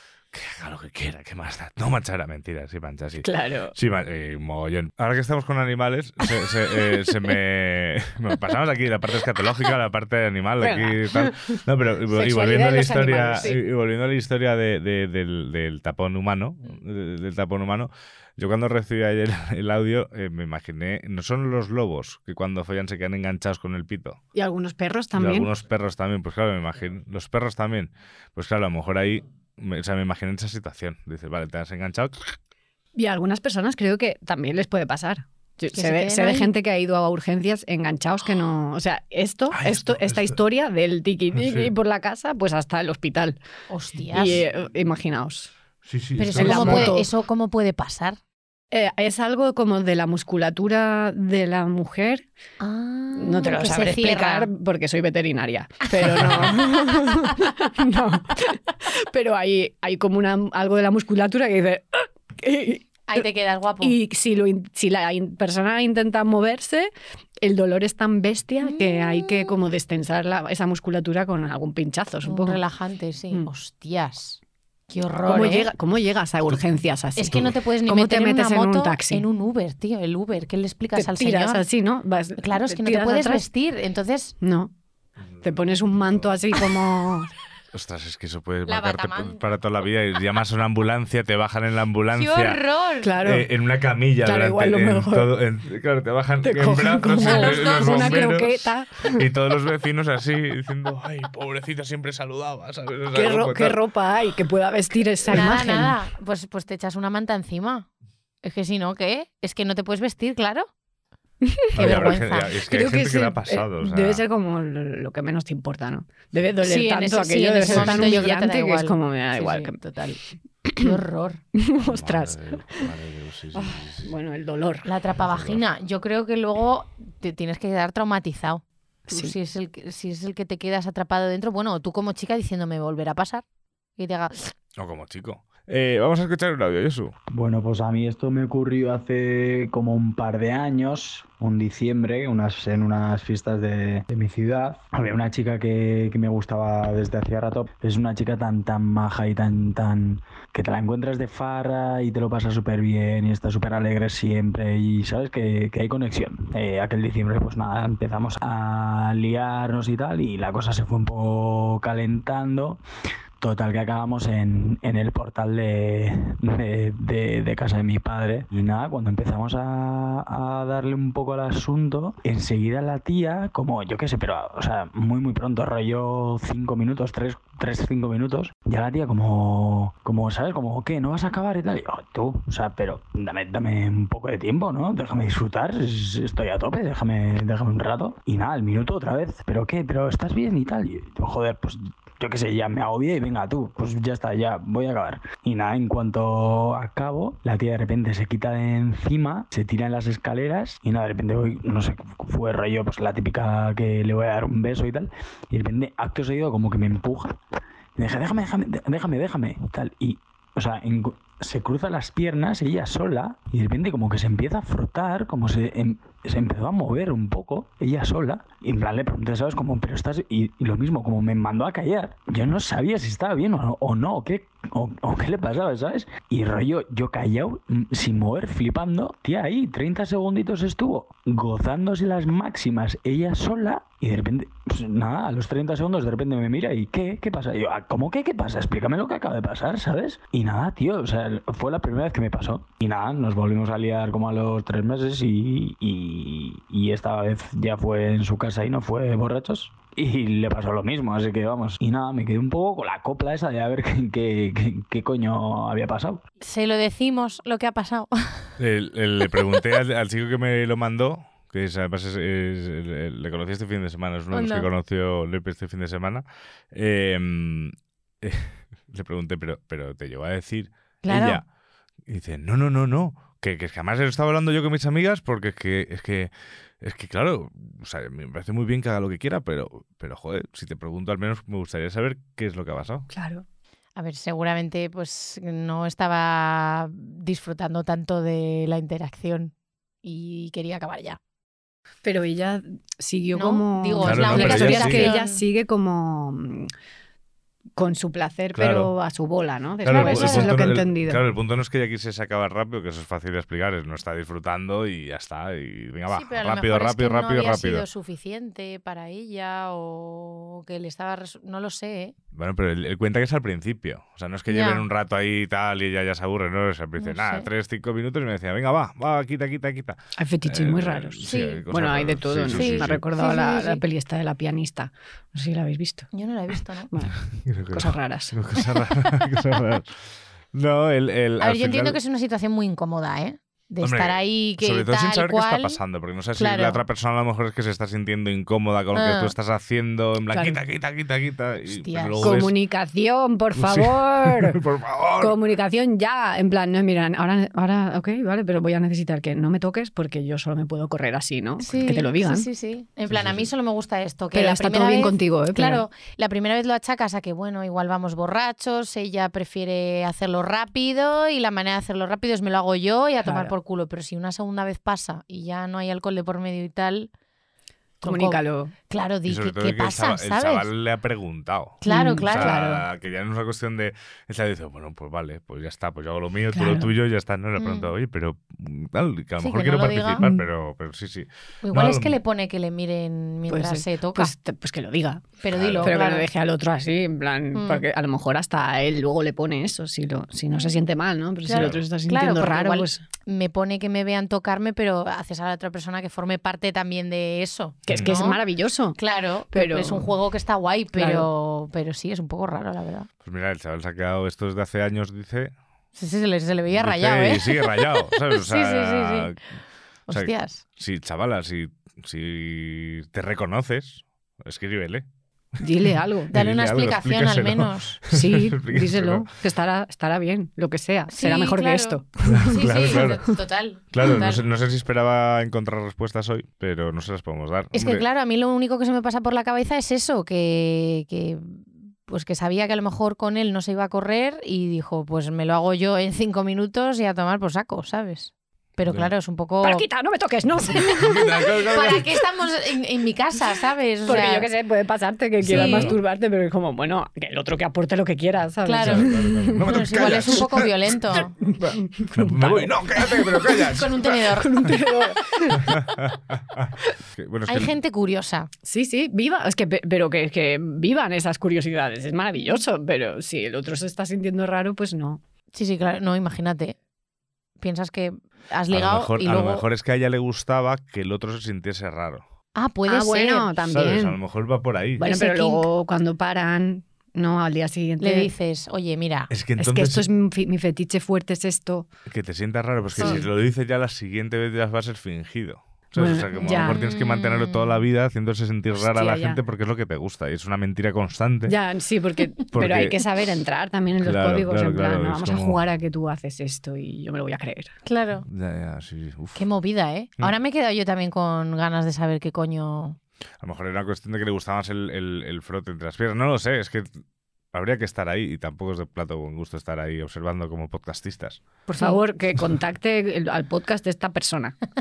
que haga lo que quiera, que más da. No manchará, mentira, sí mancha, sí. Claro. Sí, ma- eh, mogollón. Ahora que estamos con animales, se, se, eh, se me... bueno, pasamos aquí de la parte escatológica a la parte animal. Aquí, y tal. No, pero y vol- y Sexualidad volviendo a de la los historia, animales, sí. y volviendo a la historia de- de- del, del tapón humano, de- del tapón humano, yo cuando recibí ayer el audio eh, me imaginé, no son los lobos que cuando follan se quedan enganchados con el pito. Y algunos perros Y también. algunos perros también, pues claro, me imagino. Los perros también. Pues claro, a lo mejor ahí, me- o sea, me imaginé esa situación. Dices, vale, te has enganchado, Y a algunas personas creo que también les puede pasar. Que Yo- se se ve, queden se ve ahí. gente que ha ido a urgencias enganchados que no. O sea, esto, Ay, Ah, esto- esto, esta esto- historia del tiki tiki Sí. por la casa, pues hasta el hospital. Hostias. Y eh, imaginaos. Sí, sí. Pero esto eso en la cómo, es- puede, moto. eso cómo puede pasar. Eh, es algo como de la musculatura de la mujer. Ah, No te lo que se sabré cierra. explicar porque soy veterinaria, pero no. no. Pero hay, hay como una, algo de la musculatura que dice. "Ah", y- Ahí te quedas guapo. Y si, lo in- si la in- persona intenta moverse, el dolor es tan bestia que hay que como destensar la- esa musculatura con algún Mm. pinchazo, Un supongo. relajante, sí. Mm. Hostias. Qué horror. ¿Cómo, ¿eh? llega- cómo llegas a urgencias así? Es que no te puedes ni ¿Cómo meter te metes en una en un moto, en un, taxi? Uber, tío. El Uber, ¿qué le Te explicas al tiras señor? así, ¿no? Vas- Claro, es que no te tiras puedes atrás. vestir. Entonces, No. Mm. Te pones un manto así como... Ostras, es que eso puede La marcarte batamanta. p- para toda la vida. Y llamas a una ambulancia, te bajan en la ambulancia. horror! Claro. eh, en una camilla Claro, durante igual lo en mejor. todo- en- claro, te bajan Te en cogen brazos como en- los en dos, los una bomberos, croqueta. y todos los vecinos así diciendo ay pobrecita siempre saludaba ¿sabes? O sea, ¿Qué, algo ro- qué tal. ropa hay que pueda vestir esa Nada, imagen? nada. Pues, pues te echas una manta encima. Es que si no, ¿qué? Es que no te puedes vestir, claro. Ay, qué la verdad es que- vergüenza. es que hay gente que, es le el- ha pasado eh, o sea, Debe ser como lo lo que menos te importa, ¿no? Debe doler Sí, en tanto ese- sí, aquello, en debe ese ser tan momento yo creo que te da humillante que, es igual. como me da Sí, igual. sí. que- total. ¡Qué horror! madre Ostras. Ah, de- madre de Dios, sí, sí, sí, sí, sí. Bueno, el dolor. La trapavagina. Yo creo que luego te tienes que quedar traumatizado. Tú, Sí. Si, es el, que- si es el que te quedas atrapado dentro, bueno, o tú como chica diciendo me volverá a pasar. Y te haga, no como chico Eh, vamos a escuchar un audio Yosu Bueno, pues a mí esto me ocurrió hace como un par de años, un diciembre, unas, en unas fiestas de, de mi ciudad. Había una chica que, que me gustaba desde hacía rato. Es una chica tan, tan maja y tan, tan... que te la encuentras de farra y te lo pasas súper bien y está súper alegre siempre y sabes que, que hay conexión. Eh, aquel diciembre, pues nada, empezamos a liarnos y tal y la cosa se fue un poco calentando. Total que acabamos en, en el portal de, de- de- de casa de mi padre. Y nada, cuando empezamos a, a darle un poco al asunto, enseguida la tía, como yo qué sé, pero o sea, muy muy pronto, rollo cinco minutos, tres, tres, cinco minutos, ya la tía como, como, ¿sabes? Como, ¿qué? ¿No vas a acabar? Y tal, y yo, tú, o sea, pero dame, dame un poco de tiempo, ¿no? Déjame disfrutar, es- estoy a tope, déjame, déjame un rato. Y nada, al minuto otra vez, ¿pero qué? ¿Pero estás bien? Y tal, y yo, joder, pues yo qué sé, ya me agobié y venga tú, pues ya está, ya voy a acabar. Y nada, en cuanto acabo, la tía de repente se quita de encima, se tira en las escaleras y nada, de repente voy, no sé, fue rollo, pues la típica que le voy a dar un beso y tal. Y de repente, acto seguido, como que me empuja. Y me deja, déjame, déjame, dé- déjame, déjame, y tal. Y, o sea, en cu- se cruza las piernas ella sola y de repente como que se empieza a frotar, como se, em- se empezó a mover un poco ella sola. Y en plan le pregunté, ¿sabes? Como, pero estás... Y, y lo mismo, como me mandó a callar. Yo no sabía si estaba bien o no, o, no, o qué, o, o qué le pasaba, ¿sabes? Y rollo, yo callado, mm, sin mover, flipando. Tía, ahí 30 segunditos estuvo gozándose las máximas ella sola y de repente, pues nada, a los 30 segundos de repente me mira y ¿qué? ¿Qué pasa? Y yo, "Ah, ¿cómo que qué pasa? Explícame lo que acaba de pasar, ¿sabes? Y nada, tío, o sea, fue la primera vez que me pasó. Y nada, nos volvimos a liar como a los tres meses y, y, y esta vez ya fue en su casa y no fue borrachos. Y le pasó lo mismo, así que vamos. Y nada, me quedé un poco con la copla esa de a ver qué, qué, qué- qué coño había pasado. Se lo decimos lo que ha pasado. El- el- le pregunté al, al chico que me lo mandó, que es, además es- es- el- el- le conocí este fin de semana, es uno de los que Hola. conoció Lepe este fin de semana. eh, eh, le pregunté, pero, pero te llegó a decir Claro. ella. Y dice, no, no, no, no. Que, que es que además lo estaba hablando yo con mis amigas porque es que, es que, es que claro, o sea, me parece muy bien que haga lo que quiera, pero, pero joder, si te pregunto al menos me gustaría saber qué es lo que ha pasado. Claro. A ver, seguramente pues no estaba disfrutando tanto de la interacción y quería acabar ya. Pero ella siguió No, como. digo, Claro, es la no, única pero ella es que explicación. ella sigue como mm, con su placer, Claro. pero a su bola, ¿no? Claro, Claro, el Después, pu- el eso es lo punto que he no- el- entendido. claro, el punto no es que ella quisiese acabar rápido, que eso es fácil de explicar, es no está disfrutando y ya está. Y venga, va, sí, pero a lo rápido, mejor rápido, es que no rápido, había rápido. sido suficiente para ella o que le estaba... resu- No lo sé, ¿eh? Bueno, pero él, él cuenta que es al principio. O sea, no es que Ya. lleven un rato ahí y tal y ella ya se aburre, ¿no? O sea, dice, No nada, sé. tres, cinco minutos y me decía, venga, va, va, quita, quita, quita. Hay fetiches Eh, muy eh, raros. Sí. hay cosas Bueno, hay de raras. todo, ¿no? Sí, Sí, sí, me ha sí, recordado Sí, sí, la, sí, la sí. peli esta de la pianista. No sé si la habéis visto. Yo no la he visto, ¿no? Bueno, sí. cosas raras. Cosas raras, cosas raras. No, el, el, A al ver, yo entiendo final- que es una situación muy incómoda, ¿eh? De Hombre, estar ahí, que Sobre todo tal sin saber cual. qué está pasando, porque no sabes si la Claro. otra persona a lo mejor es que se está sintiendo incómoda con lo que Ah. tú estás haciendo, en plan, Claro. quita, quita, quita, quita. Y, Hostias. pero luego ves- Comunicación, por Sí. favor. Por favor. Comunicación ya, en plan, no, mira, ahora, ahora, ok, vale, pero voy a necesitar que no me toques porque yo solo me puedo correr así, ¿no? Sí, que te lo digan. Sí, sí, sí. En plan, sí, a mí sí. solo me gusta esto. Que Pero la está todo primera bien vez- contigo, ¿eh? Pero- Claro, la primera vez lo achacas a que, bueno, igual vamos borrachos, ella prefiere hacerlo rápido y la manera de hacerlo rápido es me lo hago yo y a tomar Claro. por culo. Pero si una segunda vez pasa y ya no hay alcohol de por medio y tal. tronco, Comunícalo. Claro, Y di, sobre ¿qué, todo qué que el pasa? chaval- El ¿Sabes? chaval le ha preguntado. Claro, Mm, claro. O sea, Claro. que ya no es una cuestión de. El chaval dice, bueno, pues vale, pues ya está, pues yo hago lo mío, tú lo Claro. tuyo, ya está. No le he Mm. preguntado, oye, pero. mm, Tal, que a lo Sí, mejor que quiero no lo diga. participar, Mm. pero, pero sí, sí. O Igual No, es que le pone que le miren mientras Puede ser. se toca. Pues, te- pues que lo diga. pero claro. dilo. pero que claro. lo deje al otro así, en plan, Mm. porque a lo mejor hasta a él luego le pone eso, si, lo, si no se siente mal, ¿no? Pero si Claro. el otro se está Claro, sintiendo porque raro, igual- pues me pone que me vean tocarme, pero haces a la otra persona que forme parte también de eso. que es que es ¿no? maravilloso. Claro, Pero- pero es un juego que está guay, pero, Claro. pero sí, es un poco raro, la verdad. Pues mira, el chaval se ha quedado. Esto es de hace años, dice. Sí, sí, se le, se le veía dice, rayado, ¿eh? Y sigue rayado, ¿sabes? O Sí, sí, sí, sea, o sea, Hostias. Sí, chavala, si, si te reconoces, escríbele. Dile algo. Dale una dile algo, explicación al explícaselo. menos. Sí, Explícaselo. díselo, que estará, estará bien, lo que sea, será Sí, mejor que claro. esto. Sí, Claro, sí, claro. total. Claro, no total. sé, no sé si esperaba encontrar respuestas hoy, pero no se las podemos dar. Es que Hombre, claro, a mí lo único que se me pasa por la cabeza es eso, que, que pues que sabía que a lo mejor con él no se iba a correr y dijo, pues me lo hago yo en cinco minutos y a tomar por saco, ¿sabes? Pero Ya. claro, es un poco... Parquita, no me toques, no. ¿Para qué estamos en, en mi casa, sabes? O Porque sea, yo qué sé, puede pasarte que Sí. quieras masturbarte, pero es como, bueno, que el otro que aporte lo que quiera, ¿sabes? Claro. Claro, claro, claro. No me bueno, toques, es igual callas. es un poco violento. No, me voy, no, cállate, pero callas. con un tenedor. Que- bueno, es Hay que- gente curiosa. Sí, sí, viva. Es que, pe- pero que, que vivan esas curiosidades. Es maravilloso, pero si el otro se está sintiendo raro, pues no. Sí, sí, claro. No, imagínate. Piensas que has a lo ligado mejor- y a lo luego... mejor es que a ella le gustaba que el otro se sintiese raro. Ah, puede ah, ser. bueno, ¿Sabes? también. A lo mejor va por ahí. Bueno, Ese pero kink. luego cuando paran, no, al día siguiente. Le dices, oye, mira, Es que es entonces que esto es mi, fi- mi fetiche fuerte, es esto. que te sientas raro, pues que Sí. si lo dices ya la siguiente vez ya vas a ser fingido. O ¿sabes? o Bueno, sea, que a lo ya. mejor tienes que mantenerlo toda la vida haciéndose sentir rara a la Hostia, ya. gente porque es lo que te gusta y es una mentira constante. Ya, sí, porque, Porque- pero hay que saber entrar también en los Claro, códigos, claro, en plan, claro, no, es vamos como- a jugar a que tú haces esto y yo me lo voy a creer. Claro. Ya, ya, sí, sí, uf. Qué movida, ¿eh? Mm. Ahora me he quedado yo también con ganas de saber qué coño. A lo mejor era cuestión de que le gustaba más el, el- el frote entre las piernas. No lo sé, es que habría que estar ahí y tampoco es de plato buen gusto estar ahí observando como podcastistas. Por Sí. favor, que contacte el- al podcast de esta persona.